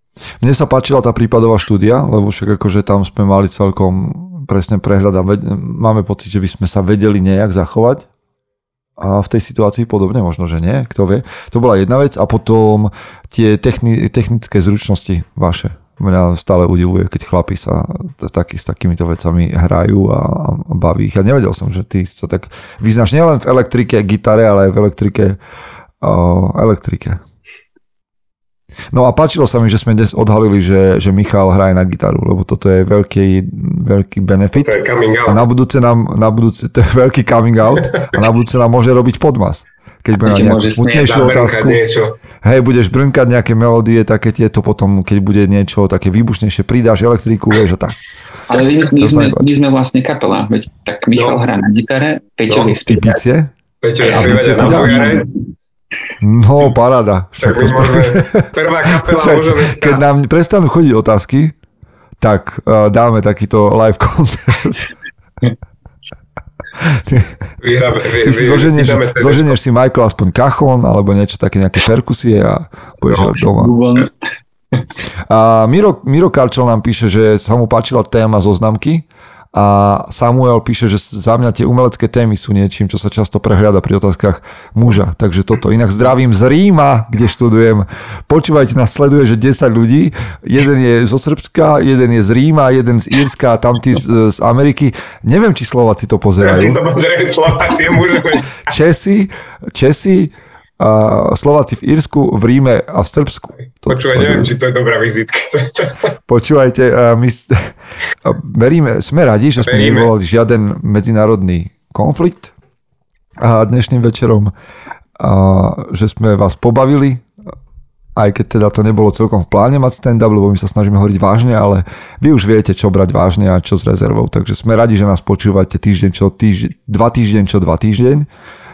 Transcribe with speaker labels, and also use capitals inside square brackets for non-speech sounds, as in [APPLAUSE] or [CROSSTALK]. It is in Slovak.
Speaker 1: Mne sa páčila tá prípadová štúdia, lebo však akože tam sme mali celkom presne prehľad a máme pocit, že by sme sa vedeli nejak zachovať a v tej situácii podobne, možno, že nie, kto vie. To bola jedna vec a potom tie techni- technické zručnosti vaše. Mňa stále udivuje, keď chlapi sa taký, s takýmito vecami hrajú a, a baví ich. Ja nevedel som, že ty sa tak vyznáš nielen v elektrike, gitare, ale aj v elektrike, o, elektrike. No a páčilo sa mi, že sme dnes odhalili, že, že Michal hraje na gitaru, lebo toto je veľký, veľký benefit.
Speaker 2: To je coming
Speaker 1: A
Speaker 2: out.
Speaker 1: na budúce nám, na budúce, to je veľký coming out [LAUGHS] a na budúce nám môže robiť podmas. Keď bude
Speaker 3: Keď
Speaker 1: nejakú smutnejšiu otázku,
Speaker 2: niečo.
Speaker 1: hej, budeš brnkať nejaké melódie, také tieto potom, keď bude niečo také výbušnejšie, pridáš elektriku, vieš, a tak.
Speaker 3: Ale my, my, sme, my sme vlastne kapela, veď tak Michal
Speaker 2: No.
Speaker 3: hrá na gitare, Peťo
Speaker 2: No,
Speaker 1: bicie?
Speaker 2: Peťo,
Speaker 3: A
Speaker 2: aj na fujare,
Speaker 1: No, paráda.
Speaker 2: tak
Speaker 1: Však
Speaker 2: my
Speaker 1: to
Speaker 2: môžeme, prvá kapela [LAUGHS] môžeme
Speaker 1: Keď nám prestanú chodiť otázky, tak uh, dáme takýto live koncert. [LAUGHS]
Speaker 2: vyhráme. Vy,
Speaker 1: Ty si
Speaker 2: vy-
Speaker 1: zoženieš, zoženieš si Michael aspoň kachon, alebo niečo také, nejaké perkusie a budeš
Speaker 2: No.
Speaker 1: doma. A Miro, Miro Karčel nám píše, že sa mu páčila téma zoznamky a Samuel píše, že za mňa tie umelecké témy sú niečím, čo sa často prehľada pri otázkach muža. Takže toto. Inak zdravím z Ríma, kde študujem. Počúvajte, nás sleduje, že 10 ľudí. Jeden je zo Srbska, jeden je z Ríma, jeden z Írska a tamtí z, z Ameriky. Neviem, či Slováci to pozerajú.
Speaker 2: To pozerajú Slováci. [LAUGHS]
Speaker 1: Česi, Česi, Slováci v Írsku, v Ríme a v Srbsku. To
Speaker 2: Počúvaj,
Speaker 1: sledujú.
Speaker 2: neviem, či to je dobrá vizitka. [LAUGHS] [LAUGHS]
Speaker 1: Počúvajte, my veríme, sme radi, že sme nevolali žiaden medzinárodný konflikt a dnešným večerom, a že sme vás pobavili, aj keď teda to nebolo celkom v pláne mať stand-up, lebo my sa snažíme hovoriť vážne, ale vy už viete, čo brať vážne a čo s rezervou. Takže sme radi, že nás počúvate týždeň čo týždeň, dva týždeň čo dva týždeň